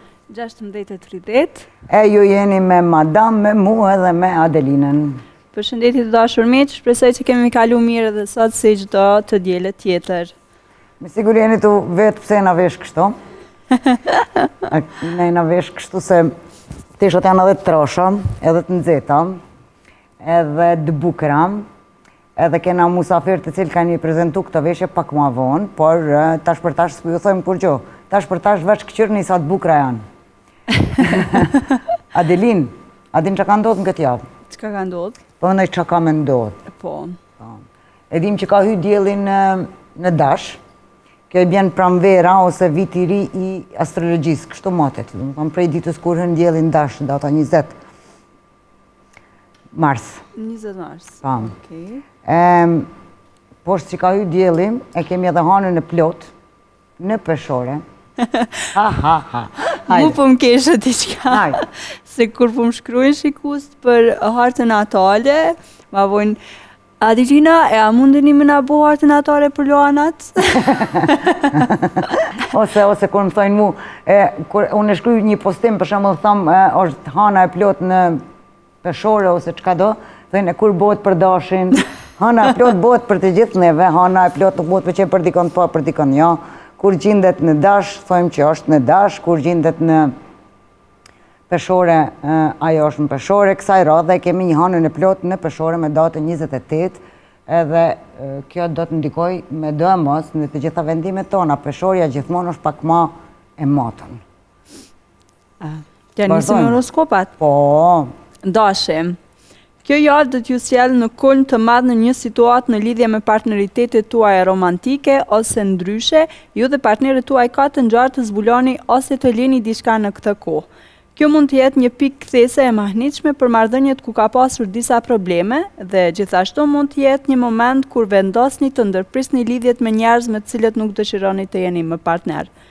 16:30. E ju jeni me Madam, me mua dhe me Adelinën. Përshëndetje të dashur miq, shpresoj që kemi me kalu mirë edhe sot si çdo të diele tjetër. Me siguri jeni tu vetë pse jena vesh kështu. Ne jena vesh kështu se teshat janë edhe të trasha, edhe të nxeta, edhe të bukra, edhe kena musafir të cilët kanë me prezentu këtë veshje pak ma vonë, por tash për tash s'po ju thojmë kurgjo, tash për tash veç kqyrni sa të bukra janë. Adelinë, a din çka ka ndodhë në këtë javë? Çka ka ndodhë? Po, çka ka me ndodhë? Po. po. E dim që ka hy dielli në në dash. Kjo i bjen pranvera ose viti i ri i astrologjisë, kështu matet. Do të thonë prej ditës kur hyn dielli në dash, data 20 mars. 20 mars. Po. Okej. Ehm, pos që ka hy dielli, e kemi edhe hanën e plotë. në peshore. Ha ha ha. Mu po më keshet diçka. Se kur po më shkruajnë shikust për hartën natale, më thojnë Adelina, e a mundeni me na bo hartën natale për Luanat? ose, ose kur më thojnë mu, e, kur unë e shkruj një postim, për shembull thom, është hana e plot në peshore ose çka do, thojnë e kur bohet për dashin, hana e plotë bohet për të gjithë neve, hana e plot nuk mundet me qenë për dikon po për dikon jo, kur gjindet në dash, thojmë që është në dash, kur gjindet në peshore, ajo është në peshore, kësaj radhe kemi një hanë të plotë në peshore me datën 28, edhe kjo do të ndikojë medoemos në të gjitha vendimet tona, peshorja gjithmonë është pak ma e matun. T'ia nisim me horoskopin? Po. Dashi. Kjo javë do t'ju sjellë një kulm të madh në një situatë në lidhje me partneritetet tuaja romantike ose ndryshe, ju dhe partnerët tuaj ka të ngjarë të zbuloni ose të lini diçka në këtë kohë. Kjo mund të jetë një pikë kthese e mahnitshme për marrëdhëniet ku ka pasur disa probleme dhe gjithashtu mund të jetë një moment kur vendosni të ndërprisni lidhjet me njerëz me të cilët nuk dëshironi të jeni më partnerë.